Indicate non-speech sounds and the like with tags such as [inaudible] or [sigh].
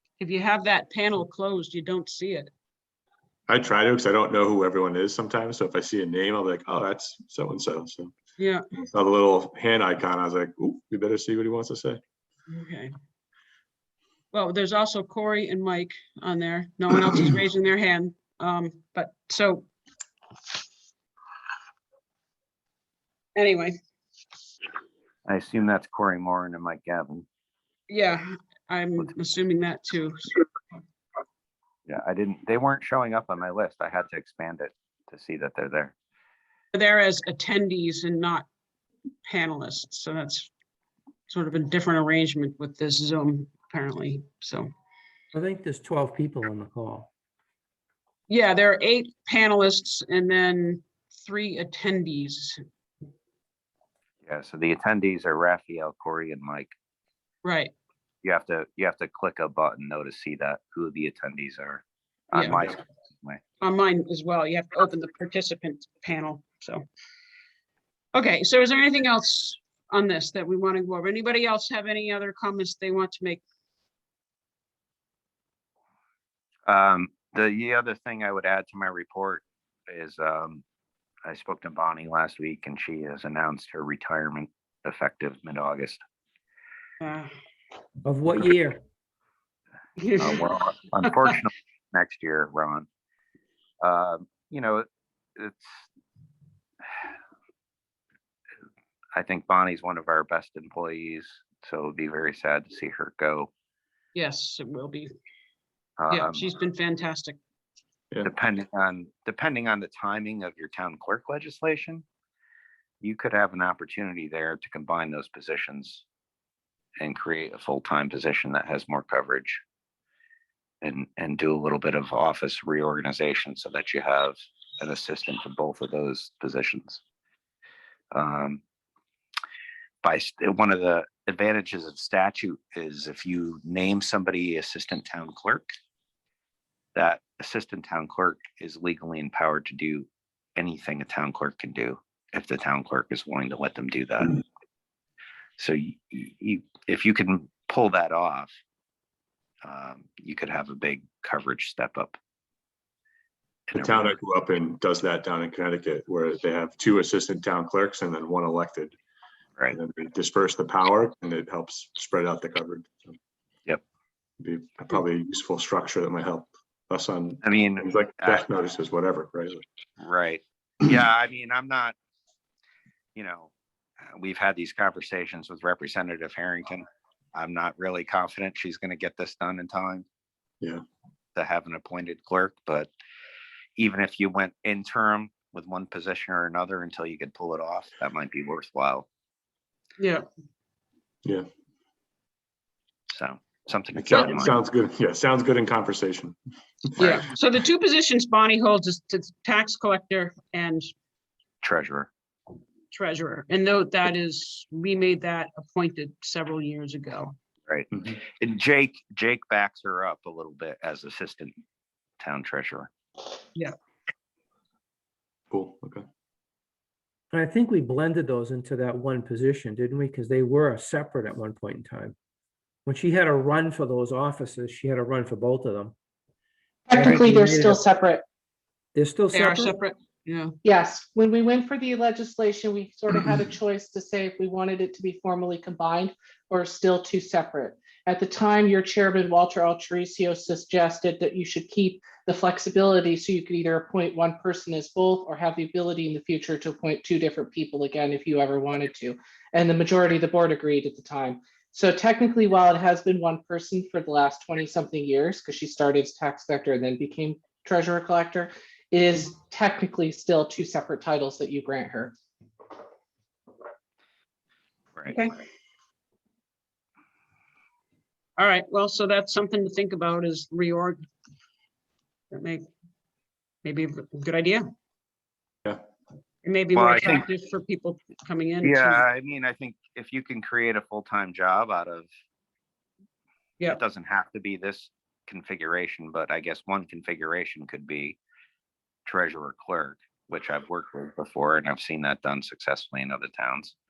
If you have that panel closed, you don't see it. I try to, because I don't know who everyone is sometimes. So if I see a name, I'll be like, oh, that's so-and-so. So Yeah, I saw the little hand icon. I was like, ooh, we better see what he wants to say. okay. Well, there's also Corey and Mike on there. No one else is raising their hand. Um, but so. Anyway, I assume that's Corey Moran and Mike Gavin. yeah, I'm assuming that too. Yeah, I didn't, they weren't showing up on my list. I had to expand it to see that they're there. They're as attendees and not panelists, so that's sort of a different arrangement with this Zoom apparently, so. I think there's 12 people on the call. Yeah, there are eight panelists and then three attendees. Yeah, so the attendees are Raphael, Corey, and Mike. Right, You have to, you have to click a button though to see that who the attendees are Yeah. on my. on mine as well. You have to open the participant panel, so. Okay, so is there anything else on this that we want to go over? Anybody else have any other comments they want to make? Um, the, the other thing I would add to my report is, um, I spoke to Bonnie last week and she has announced her retirement effective mid-August. Uh, Of what year? Uh, [laughs] well, unfortunately, next year, Ron. Um, you know, it's. I think Bonnie's one of our best employees, so it'd be very sad to see her go. Yes, it will be. Yeah, Um, she's been fantastic. Depending on, depending on the timing of your town clerk legislation, you could have an opportunity there to combine those positions and create a full-time position that has more coverage. And, and do a little bit of office reorganization so that you have an assistant to both of those positions. Um, By, st- one of the advantages of statute is if you name somebody assistant town clerk, that assistant town clerk is legally empowered to do anything a town clerk can do if the town clerk is willing to let them do that. Mm. So you, you, if you can pull that off, um, you could have a big coverage step up. The in a town I real- grew up in does that down in Connecticut, where they have two assistant town clerks and then one elected. Right. And then they disperse the power and it helps spread out the coverage. So, Yep. Be probably a useful structure that might help us on I mean. things like uh, death notices, whatever, right? Like, Right. Yeah, I mean, I'm not, you know, uh, we've had these conversations with Representative Harrington. I'm not really confident she's gonna get this done in time. Yeah. To have an appointed clerk, but even if you went interim with one position or another until you could pull it off, that might be worthwhile. Yeah, So something. to it keep in sounds- mind. Sounds good. Yeah, sounds good in conversation. yeah. So the two positions Bonnie holds is to tax collector and Treasurer. treasurer. And though that is, we made that appointed several years ago. And Jake, Jake backs her up a little bit as assistant town treasurer. Cool, okay. And I think we blended those into that one position, didn't we? Because they were separate at one point in time. When she had a run for those offices, she had a run for both of them. Technically, Right. they're still separate. They're still They are separate. separate, yeah. Yes, when we went for the legislation, we sort of had a choice to say if we wanted it to be formally combined or still two separate. At the time, your chairman, Walter Altricio, suggested that you should keep the flexibility so you could either appoint one person as both or have the ability in the future to appoint two different people again if you ever wanted to. And the majority of the board agreed at the time. So technically, while it has been one person for the last 20-something years, because she started as tax collector and then became treasurer collector, it is technically still two separate titles that you grant her. Right. Okay. All right, well, so that's something to think about is reorg. That may, maybe a good idea. Yeah. It may be Well, more I think- attractive for people coming in. to- Yeah, I mean, I think if you can create a full-time job out of. Yep. It doesn't have to be this configuration, but I guess one configuration could be treasurer clerk, which I've worked with before and I've seen that done successfully in other towns.